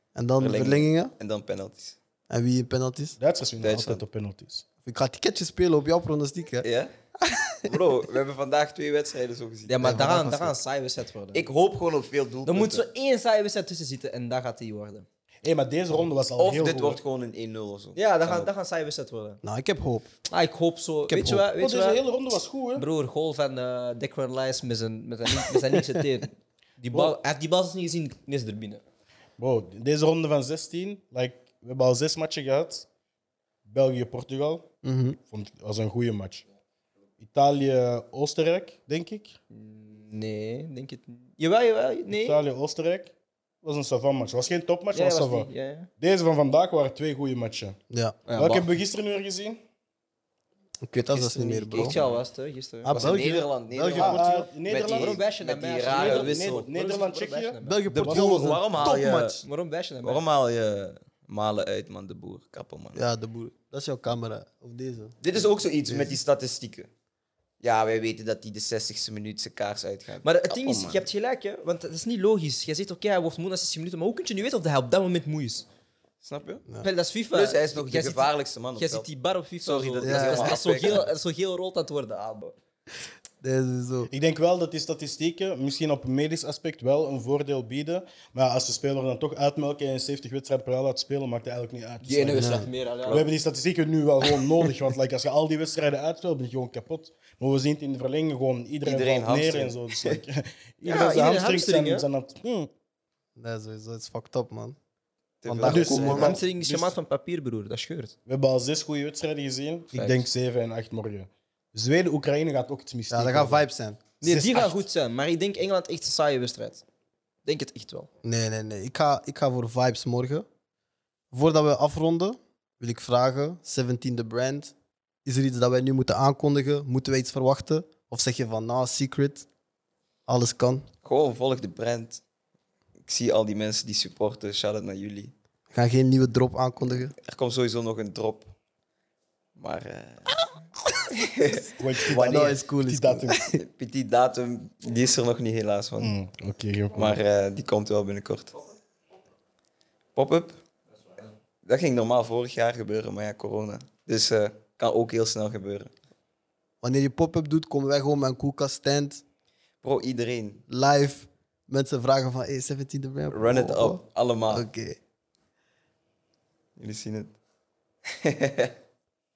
En dan Verlenging. verlengingen. En dan penalties. En wie in penalties? Duitsers winnen Duitsland. altijd op penalties. Ik ga ticketje spelen op jouw pronostiek, hè. Ja? Bro, we hebben vandaag twee wedstrijden zo gezien. Ja, maar Ja, daar maar gaan dat was daar gaan een saaie wedstrijd worden. Ik hoop gewoon op veel doelpunten. Er moet zo één saaie wedstrijd tussen zitten en dat gaat die worden. Hé, maar deze ronde was al Of heel dit goed. wordt gewoon een 1-0 of zo. Ja, dat Kan gaat, ook. dat gaat een saaie wedstrijd worden. Nou, ik heb hoop. Ah, ik hoop zo. heb weet je hoop. wat? Bro, Weet je Oh, deze wat? hele ronde was goed, hè? Broer, goal van eh Declan Rice met zijn, met zijn, link- met zijn linkse teen. Die bal, hij heeft die bal zelfs niet gezien, die is er binnen. Bro, deze ronde van 16, like, we hebben al zes matchen gehad. België-Portugal Mhm. vond ik- was een goede match. Italië-Oostenrijk, denk ik. Nee, denk het niet. Jawel, jawel. Nee. Italië-Oostenrijk. was een savant match. was geen topmatch, Ja, was was savant. die, ja, ja. Deze van vandaag waren twee goede matchen. Ja. Welke hebben we gisteren weer gezien? Ik weet dat zelfs niet meer, bro. Echt jou was het, hè, gisteren. Ah, was in België- Nederland. België- Nederland. Portugal. Ah, Nederland. Waarom wijs je naar met mij? die als je rare Nederland- wissel. Nederland- Nederland, waarom wijs je Tsjechië? naar mij? België, De Portugal boer, was waarom een haal je- topmatch. Waarom wijs je naar mij? Waarom haal je malen uit, man, de boer? Kappen, man. Ja, de boer. Dat is jouw camera. Of deze. Dit is ook zoiets met die statistieken. Ja, wij weten dat hij de 60ste minuut zijn kaars uitgaat. Maar het ding Kappen, is, je man. hebt gelijk, hè? want het is niet logisch. Jij zegt, oké, hij wordt moe na 16 minuten, maar hoe kun je nu weten of hij op dat moment moe is? Snap je? Dat is FIFA. Plus, hij is nog Jij de ziet- gevaarlijkste man op Jij het ziet veld. die bar op FIFA. Sorry, zo. dat- dat, dat is is, helemaal dat is zo afwijken. geel, dat is zo geel rood aan het worden. Ah, bro. Deze is zo. Ik denk wel dat die statistieken misschien op een medisch aspect wel een voordeel bieden. Maar ja, als de speler dan toch uitmelken en 70 wedstrijden per jaar laat spelen, maakt het eigenlijk niet uit. Dus Die ene dan- wedstrijd meer. al, ja. We hebben die statistieken nu wel gewoon nodig. Want like, als je al die wedstrijden uitspeelt, ben je gewoon kapot. Maar we zien het in de verlenging gewoon iedereen, Iedereen valt neer hamstring. en zo. Dus like, iedereen zijn iedereen hamstrings hamstring, hè? zijn, zijn aan het... Hmm. Nee, sowieso. Het is fucked up, man. Te Vandaag veel. Dus, eh, Mijn hamstring is Dus- gemaakt van papier, broer. Dat scheurt. We hebben al zes goede wedstrijden gezien. Ik Facts. denk zeven en acht morgen. Zweden, Oekraïne gaat ook iets mystiek Ja, dat gaan worden. vibes zijn. Nee, die gaat 6-8. goed zijn, maar ik denk Engeland echt een saaie wedstrijd. Ik Denk het echt wel. Nee, nee, nee. Ik ga, ik ga voor vibes morgen. Voordat we afronden, wil ik vragen: 17 de brand. Is er iets dat wij nu moeten aankondigen? Moeten wij iets verwachten? Of zeg je van, nou, secret, alles kan? Gewoon volg de brand. Ik zie al die mensen die supporten. Shout-out naar jullie. We gaan geen nieuwe drop aankondigen. Er komt sowieso nog een drop. Maar eh Wait, die datum- Wanneer? No, is cool, die is cool. datum. die datum die is er nog niet helaas van. Mm. Hmm, Oké, geen probleem. Maar eh, die komt wel binnenkort. Pop-up? Dat ging normaal vorig jaar gebeuren, maar ja, corona. Dus eh, kan ook heel snel gebeuren. Wanneer je pop-up doet, komen wij gewoon met een koelkast stand, Bro, iedereen. live. Mensen vragen van, hey, 17 de brand. Run it Oh, oh. up. Allemaal. Oké. Jullie zien het.